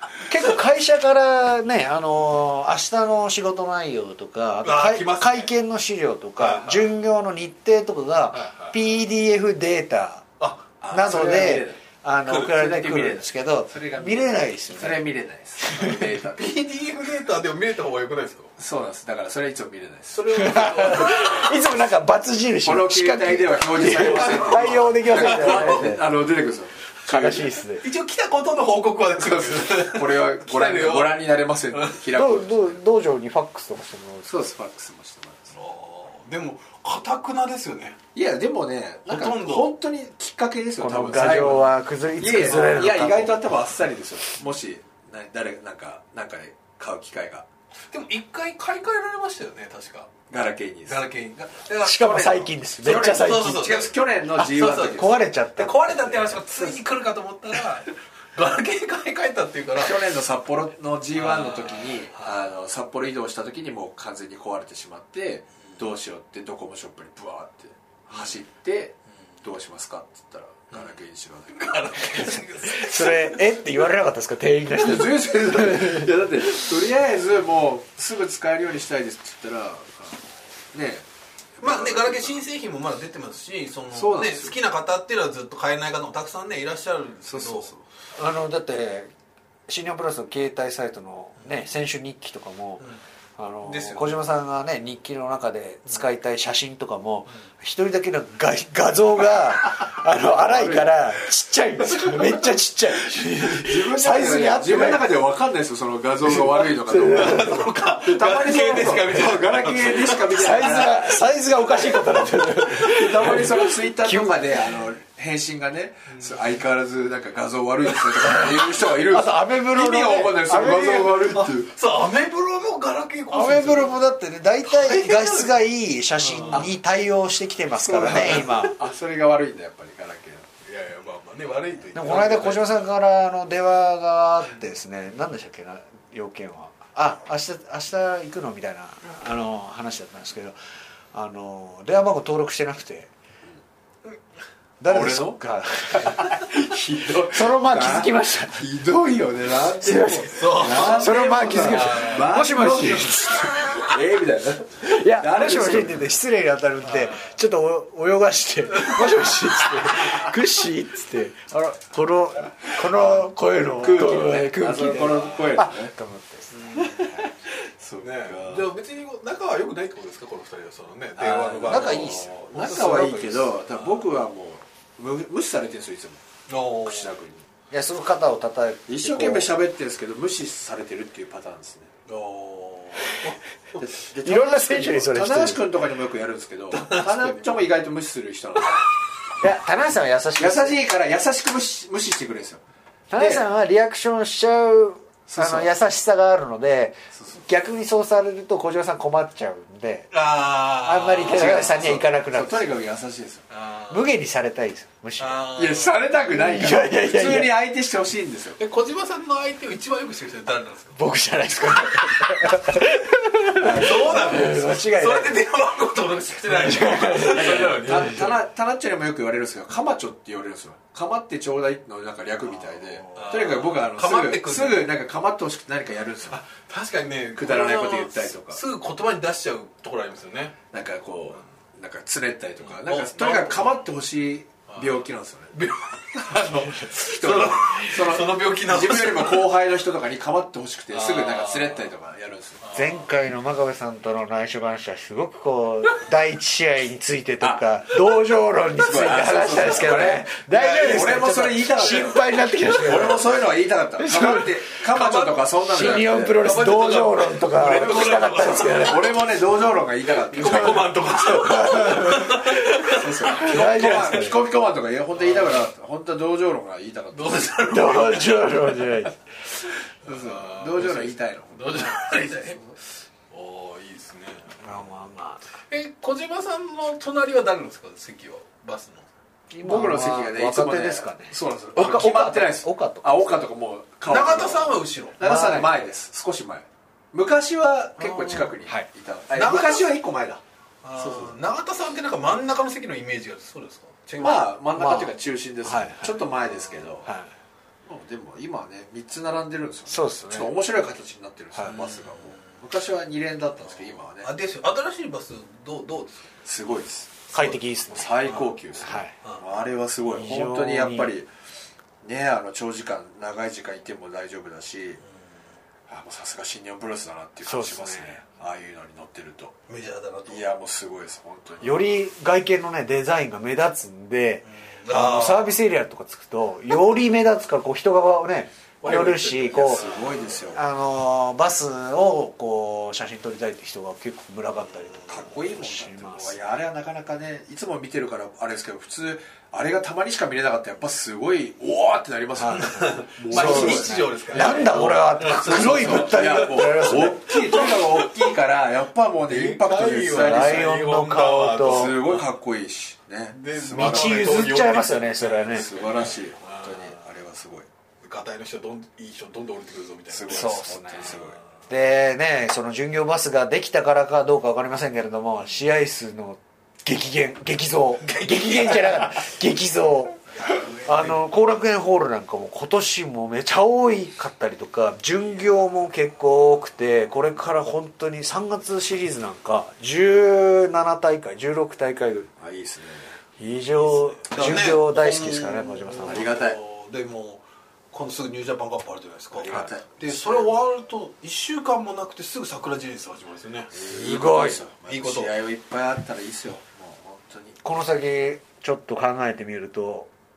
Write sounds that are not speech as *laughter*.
結構会社からね、あのー明日の仕事内容とかあとあー会来ますね会見の資料とか、はいはい巡業の日程とかがは PDF データああなそどれは見れないであの来る送られてくるんですけどそれが見れないですよそねれ見れないですデータ PDF データでも見れた方がよくないですか *laughs* そうなんですだからそれいつも見れないですそれをいつもなんか×印この四携角帯で *laughs* は表示されません対応できませんみたいなのが出てあの出てくるんですよ悲しいっすね *laughs* 一応来たことの報告はですこれはご覧来たよご覧になれません開どくうどう道場にファックスとかしてもらうそうですファックスもしてもらいますでもかたくなですよねいやでもねなんかほとんど本当にきっかけですよこ多の分牙最城後は崩れいいつ崩れやるいのかや意外と頭あっさりですよもしな誰なんかなんかで買う機会がでも一回買い替えられましたよね確かガラケーにですガラケーがだらしかも最近ですめっちゃ最近そうそうそう違う去年の G1 の時です壊れちゃったで壊れたって話がついに来るかと思った *laughs* らガラケー買い替えたっていうから去年の札幌の G1 の時にああの札幌移動した時にもう完全に壊れてしまってどうしようってドコモショップにブワーって走ってどうしますかって言ったらガラケーにしようってガラケーそれえって言われなかったですか店員がいや全然全然いやだってとりあえずもうすぐ使えるようにしたいですって言ったらね *laughs* まあねガラケー新製品もまだ出てますしそのそうなんねですよ好きな方っていうのはずっと買えない方もたくさんねいらっしゃるんですけそうどそうそうあのだって新日本プロレスの携帯サイトのね選手日記とかも、あのですよね小島さんがね日記の中で使いたい写真とかも一、人だけの画画像 *laughs* があの荒いからちっちゃいんですよめっちゃちっちゃいサイズに合って自分なのい中では分かんないですよその画像が悪いのかどうかたまにガラケーでしか見てないガラケーでしか見てなサイいズがサイズがおかしいことになって *laughs* るたまにそのツイッターとかであの返信がね、そう相変わらずなんか画像悪いですねとかっていう人がいるんですあとアメブロのね意味が分かんないその画像が悪いっていうそうアメブロもガラケーアメブロもだってね大体画質がいい写真に対応してきてますからね今あそれが悪いんだやっぱりガラケーいやいやまあまあね悪いと言ってでもこの間小島さんからあの電話があってですね何でしたっけな要件はあ明日明日行くのみたいなあの話だったんですけどあの電話番号登録してなくて誰ですかひどいそのまま気づきましたひどいよねなんていうのそうなんてそのまま気づきましまたあもしもしえみたいないや誰もですしかもしって言って失礼に当たるんでちょっとお泳がして「もしもし」っつって「クッシー」っつってあらこのこの声の空気をね空あ気そのでこの声のあねと思ってですねそうねじゃあ別に仲は良くないってことですかこの二人はそのね電話の場合仲いいっすよ仲はいいけど多分僕はもう無無視されてるんですよいつおもー串田君にいやその肩を叩いて一生懸命喋ってるんですけど無視されてるっていうパターンですねおでいろんな選手にそれして棚る橋君とかにもよくやるんですけど棚橋ちゃんも意外と無視する人なのいや田中さんは優しい *laughs* 優ですしいから優しく無視無視してくれるんですよ田中さんはリアクションしちゃうそうそうあの優しさがあるのでそうそう逆にそうされると小島さん困っちゃうんで *laughs* あーあんまり手違うがさんには行かなくなるそうとにかく優しいですよあー無限にされたいですむしろあーいやされたくないかいらやいやいやいや普通に相手してほしいんですよえ小島さんの相手を一番よくしてる人は誰なんですか僕じゃない *laughs* ですかそうなの間そ違いないれで電話番号登録してないのそれなのにたたなたなっちゃんにもよく言われるんですけど「かまちょ」って言われるんですよ「かまってちょうだい」のなんか略みたいでとにかく僕はあのかまってすくぐるすぐなんかかまってほしくて何かやるんですよ確かにねくだらないこと言ったりとかすぐ言葉に出しちゃうところありますよねなんかこうなんかつねったりとかうんなんかとにかくかまってほしい病気なんですよね病あの人そのそのその病気なの自分よりも後輩の人とかにかまってほしくてすぐなんかつねったりとかやるんですよ前回の真壁さんとの内緒話はすごく *laughs* こう第一試合についてとか同情論について話したんですけどね大丈夫ですか俺もそれ言いたかったちょっと心配になってきましたけど俺もそういうのは言いたかったかまってかまちょとかそんなのじ新ゃなくて日本プロレス同情論とか俺も聞きたかったんですけどね俺もね同情論が言いたかったピココマコマンとかそうそう大丈夫ですピコピコマンとかいや本当に言いたかった本当は同情論が言いたかったどうじゃろう同情論じゃないですそうそう同情論言いたいのどうじゃろうおーいいですねまあまあまあえ小島さんの隣は誰なんですか席はバスの僕の席がねいつ若も手ねですかねそうなんですよ岡決まってないです岡とあ岡とかもう顔中田さんは後ろ長さん前です少し前昔は結構近くにいはいた、あ長田昔は一個前だそうそう永田さんってなんか真ん中の席のイメージがそうですか違うまあ真ん中っていうか中心です、まあはいちょっと前ですけど、はいまあでも今はね3つ並んでるんですよ、そうですねちょっと面白い形になってるんですよ、はいバスがもう昔は2連だったんですけど今はねあですよ新しいバスどうどうですかすごいです快適ですね最高級ですね、はいあれはすごい非常に本当にやっぱりねあの長時間長い時間いても大丈夫だしあもうさすが新日本プロレスだなっていう感じしますそねうですねああいうのに乗ってるとメジャーだなといやもうすごいです本当により外見のねデザインが目立つんでうんああのーサービスエリアとかつくとより目立つからこう人がね寄るしいやこすうごいですよかあのーバスをこう写真撮りたいって人が結構群がったりとかっこいいもんだしっまてすいやあれはなかなかねいつも見てるからあれですけど普通あれがたまにしか見れなかったらやっぱすごいおおってなりますよね *laughs* もうまあそう非です日常ですからなねんだこれは *laughs* 黒い物体いやがもう大きいとにかく大きいからやっぱもうねインパクトで伝わりまラすイよオンの顔とすごいかっこいいしねで素晴道らしい譲っちゃいますよねそれはね素晴らしい本当にあれはすごいガタイの人どんいい人どんどん降りてくるぞみたいすなごいそうっすね本当にすごいでねその巡業バスができたからかどうかわかりませんけれども試合数の激減激増激減じゃなか *laughs* った激増あの後楽園ホールなんかも今年もめちゃ多いかったりとか巡業も結構多くてこれから本当に3月シリーズなんか17大会16大会ぐらいあいいですね非常だからね巡業大好きですからね小島さんはありがたいでも今度すぐニュージャパンカップあるじゃないですかありがたいでそれ終わると1週間もなくてすぐ桜ジェイス始まるんですよねすごいそういいこと試合をいっぱいあったらいいですよもう本当にこの先ちょっと考えてみると